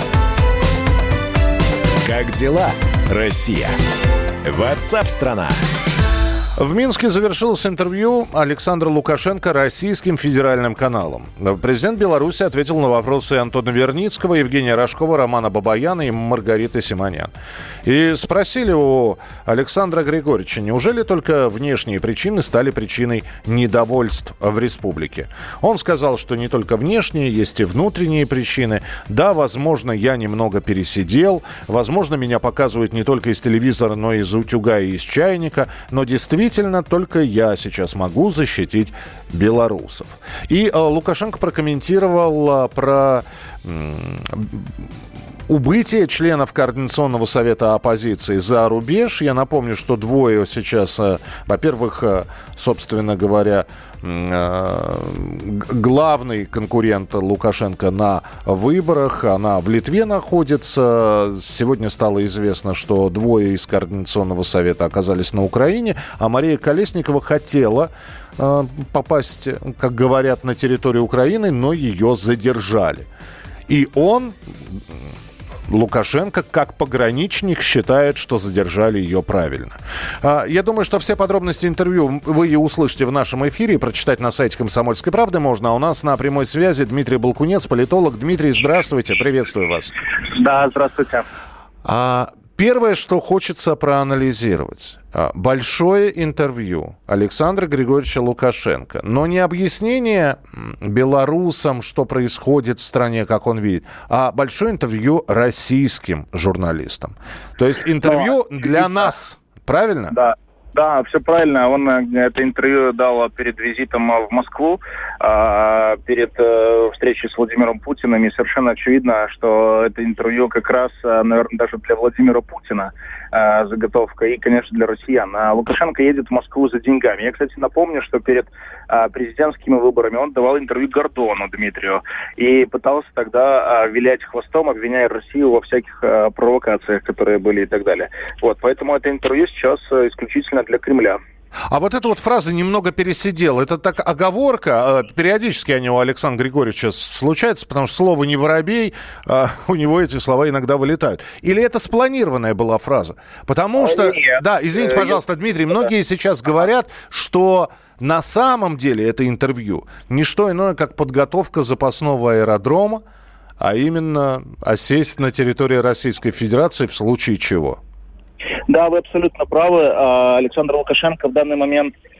Как дела, Россия? Ватсап-страна! В Минске завершилось интервью Александра Лукашенко российским федеральным каналом. Президент Беларуси ответил на вопросы Антона Верницкого, Евгения Рожкова, Романа Бабаяна и Маргариты Симонян. И спросили у Александра Григорьевича, неужели только внешние причины стали причиной недовольств в республике? Он сказал, что не только внешние, есть и внутренние причины. Да, возможно, я немного пересидел, возможно, меня показывают не только из телевизора, но и из утюга и из чайника, но действительно Действительно, только я сейчас могу защитить белорусов. И э, Лукашенко прокомментировал э, про убытие членов Координационного совета оппозиции за рубеж. Я напомню, что двое сейчас, э, во-первых, собственно говоря, главный конкурент Лукашенко на выборах. Она в Литве находится. Сегодня стало известно, что двое из Координационного совета оказались на Украине, а Мария Колесникова хотела попасть, как говорят, на территорию Украины, но ее задержали. И он Лукашенко, как пограничник, считает, что задержали ее правильно. А, я думаю, что все подробности интервью вы услышите в нашем эфире и прочитать на сайте «Комсомольской правды» можно. А у нас на прямой связи Дмитрий Балкунец, политолог. Дмитрий, здравствуйте, приветствую вас. Да, здравствуйте. А, Первое, что хочется проанализировать. А, большое интервью Александра Григорьевича Лукашенко. Но не объяснение белорусам, что происходит в стране, как он видит, а большое интервью российским журналистам. То есть интервью для нас. Правильно? Да, да, все правильно. Он э, это интервью дал перед визитом в Москву, а, перед э, встречей с Владимиром Путиным. И совершенно очевидно, что это интервью как раз, э, наверное, даже для Владимира Путина заготовка и, конечно, для россиян. А Лукашенко едет в Москву за деньгами. Я, кстати, напомню, что перед президентскими выборами он давал интервью Гордону Дмитрию и пытался тогда вилять хвостом, обвиняя Россию во всяких провокациях, которые были и так далее. Вот, поэтому это интервью сейчас исключительно для Кремля. А вот эта вот фраза «немного пересидел» — это так оговорка. Э, периодически они у Александра Григорьевича случаются, потому что слово «не воробей», а у него эти слова иногда вылетают. Или это спланированная была фраза? Потому а, что... Нет. Да, извините, э, пожалуйста, Дмитрий, многие сейчас говорят, что на самом деле это интервью не что иное, как подготовка запасного аэродрома, а именно осесть на территории Российской Федерации в случае чего. Да, вы абсолютно правы. А, Александр Лукашенко в данный момент